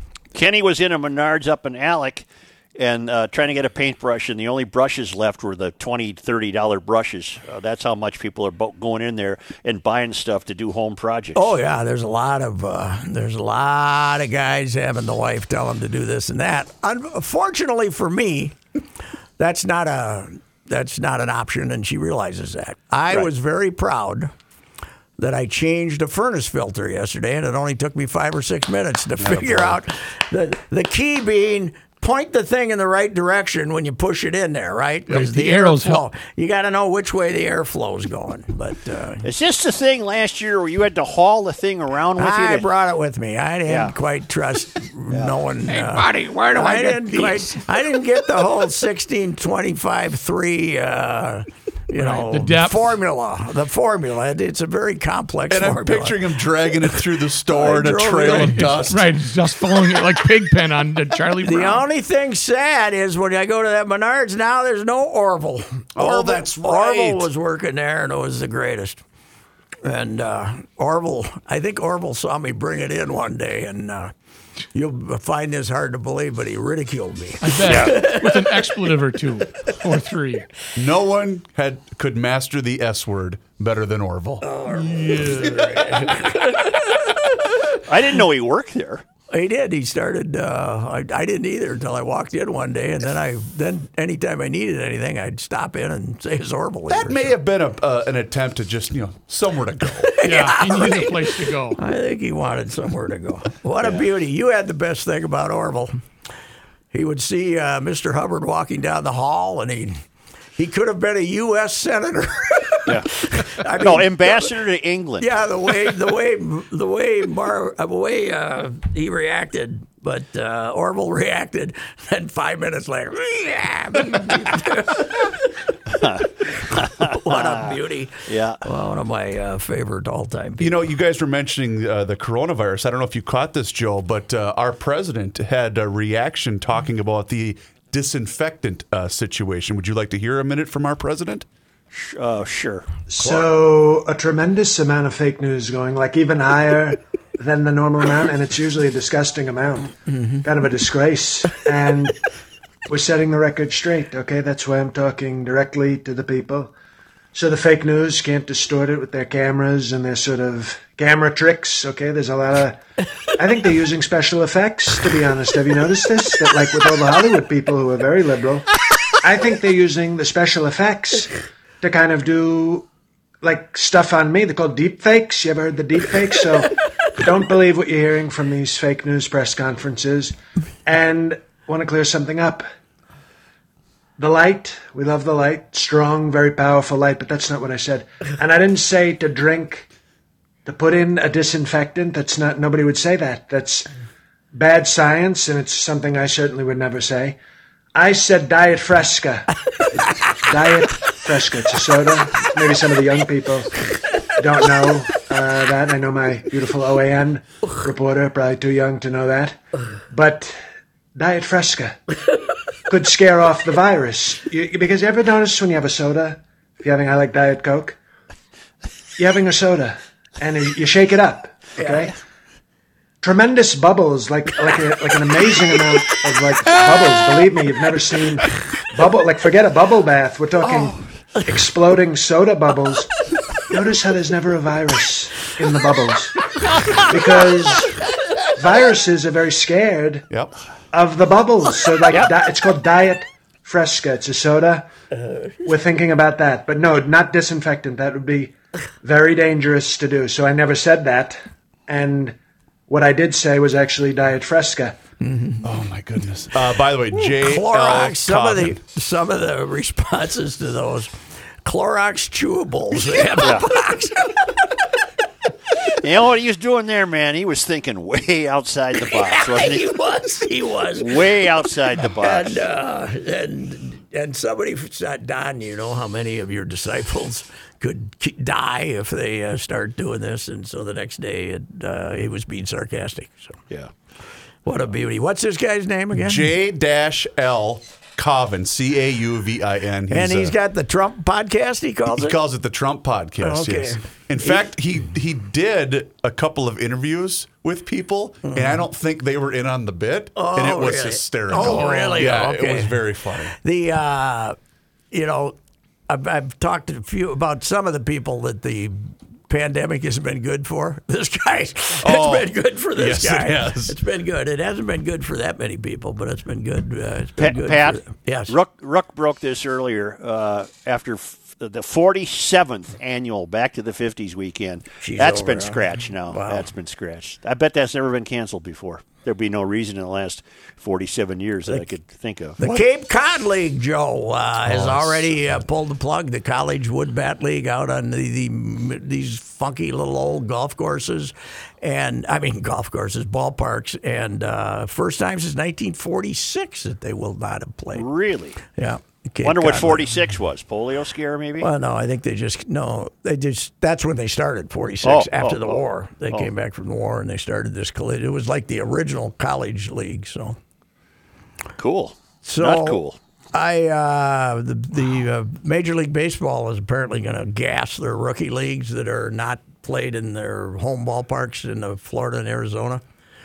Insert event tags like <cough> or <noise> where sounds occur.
Kenny was in a Menards up in Alec and uh, trying to get a paintbrush, and the only brushes left were the 20 $30 brushes. Uh, that's how much people are bo- going in there and buying stuff to do home projects. Oh yeah, there's a lot of uh, there's a lot of guys having the wife tell them to do this and that. Unfortunately for me, that's not a that's not an option, and she realizes that. I was very proud that I changed a furnace filter yesterday, and it only took me five or six minutes Oh, to figure out the the key being. Point the thing in the right direction when you push it in there, right? Because The arrows flow. help. You got to know which way the airflow is going. But uh, Is this the thing last year where you had to haul the thing around with I you? to- brought it with me. I didn't Yeah. quite <laughs> trust knowing. uh, buddy, where do I get didn't these? Quite, <laughs> I didn't get the whole 16, 25, 3, uh, you know, the depth. formula. The formula. It- It's a very complex And I'm formula. picturing him dragging it through <laughs> the store in a drove trail it. of dust. Right, it's just following it like Pigpen on the Charlie the Brown. only thing sad is when I go to that Menards now, there's no Orville. Oh, Orville- that's Orville right. was working there and it was the greatest. And uh, Orville, I think Orville saw me bring it in one day, and uh, you'll find this hard to believe, but he ridiculed me. I bet, with an expletive or two or three. <laughs> No one had could master the S word better than Orville. I didn't know he worked <laughs> there. He did. He started. Uh, I, I didn't either until I walked in one day, and then I then anytime I needed anything, I'd stop in and say his orbital. that may have been a, uh, an attempt to just you know somewhere to go. Yeah, he needs a place to go. I think he wanted somewhere to go. What a beauty! You had the best thing about Orville. He would see uh, Mr. Hubbard walking down the hall, and he he could have been a U.S. senator. <laughs> Yeah. I No, mean, ambassador to England. Yeah, the way the way the way Mar, the way uh, he reacted, but uh, Orville reacted, <laughs> and five minutes later, <laughs> what a beauty! Yeah. Well, one of my uh, favorite all-time. You People. know, you guys were mentioning uh, the coronavirus. I don't know if you caught this, Joe, but uh, our president had a reaction talking about the disinfectant uh, situation. Would you like to hear a minute from our president? Oh, sure. So a tremendous amount of fake news going, like even higher than the normal amount, and it's usually a disgusting amount, kind of a disgrace. And we're setting the record straight. Okay, that's why I'm talking directly to the people. So the fake news can't distort it with their cameras and their sort of camera tricks. Okay, there's a lot of. I think they're using special effects. To be honest, have you noticed this? That like with all the Hollywood people who are very liberal, I think they're using the special effects to kind of do like stuff on me. They're called deep fakes. You ever heard the deep fakes? So don't believe what you're hearing from these fake news press conferences. And want to clear something up. The light, we love the light, strong, very powerful light, but that's not what I said. And I didn't say to drink, to put in a disinfectant. That's not, nobody would say that. That's bad science, and it's something I certainly would never say. I said Diet Fresca. Diet Fresca. It's a soda. Maybe some of the young people don't know uh, that. I know my beautiful OAN reporter, probably too young to know that. But Diet Fresca could scare off the virus. You, you- because you ever notice when you have a soda, if you're having, I like Diet Coke, you're having a soda and you you shake it up, okay? Tremendous bubbles, like like a, like an amazing amount of like bubbles. Believe me, you've never seen bubble like forget a bubble bath. We're talking exploding soda bubbles. Notice how there's never a virus in the bubbles because viruses are very scared Yep. of the bubbles. So like di- it's called Diet Fresca. It's a soda. We're thinking about that, but no, not disinfectant. That would be very dangerous to do. So I never said that, and what I did say was actually Diet Fresca. Oh my goodness. Uh, by the way, J. Clorox. Some of the some of the responses to those Clorox chewables. They <laughs> have a box. You know what he was doing there, man? He was thinking way <laughs> outside the box, wasn't he he? was. He was. Way outside the box. And uh, and and somebody said, Don, you know how many of your disciples could ki- die if they uh, start doing this? And so the next day, it, uh, he was being sarcastic. So Yeah. what a beauty! What's this guy's name again? J dash L Cauvin, C A U V I N. and he's uh, got the Trump podcast. He calls he it. Oh, calls it the Trump podcast. Okay. Yes. In fact, he he did a couple of interviews with people, and I don't think they were in on the bit, and it Mm-hmm. Oh, was really? hysterical. Oh, really? Yeah, Okay. it was very funny. the uh, you know I've, I've talked to a few about some of the people that the pandemic has been good for <laughs> this guy it's Oh, been good for this yes, guy it has. it's been good it hasn't been good for that many people but it's been good uh, it's been Pat, good Pat for- yes Rook, Rook broke this earlier uh, after f- the 47th annual Back to the 50s weekend. She's that's over, been huh? scratched now. Wow. That's been scratched. I bet that's never been canceled before. There'd be no reason in the last 47 years that I could think of. the Cape Cod League, Joe, uh, has already uh, pulled the plug. The College Wood Bat League out on the, the these funky little old golf courses, and I mean <laughs> golf courses, ballparks, and uh, first time since 1946 that they will not have played. Really? Yeah. Cape Wonder what Cod 46 was. Polio scare, maybe? League. Well, no, I think they just no. They just that's when they started 46 Oh, after oh, the oh, war. They oh. came back from the war and they started this collision. It was like the original college league. So cool. so Not cool. I uh, the the uh, Major League Baseball is apparently going to gas their rookie leagues that are not played in their home ballparks in uh, Florida and Arizona.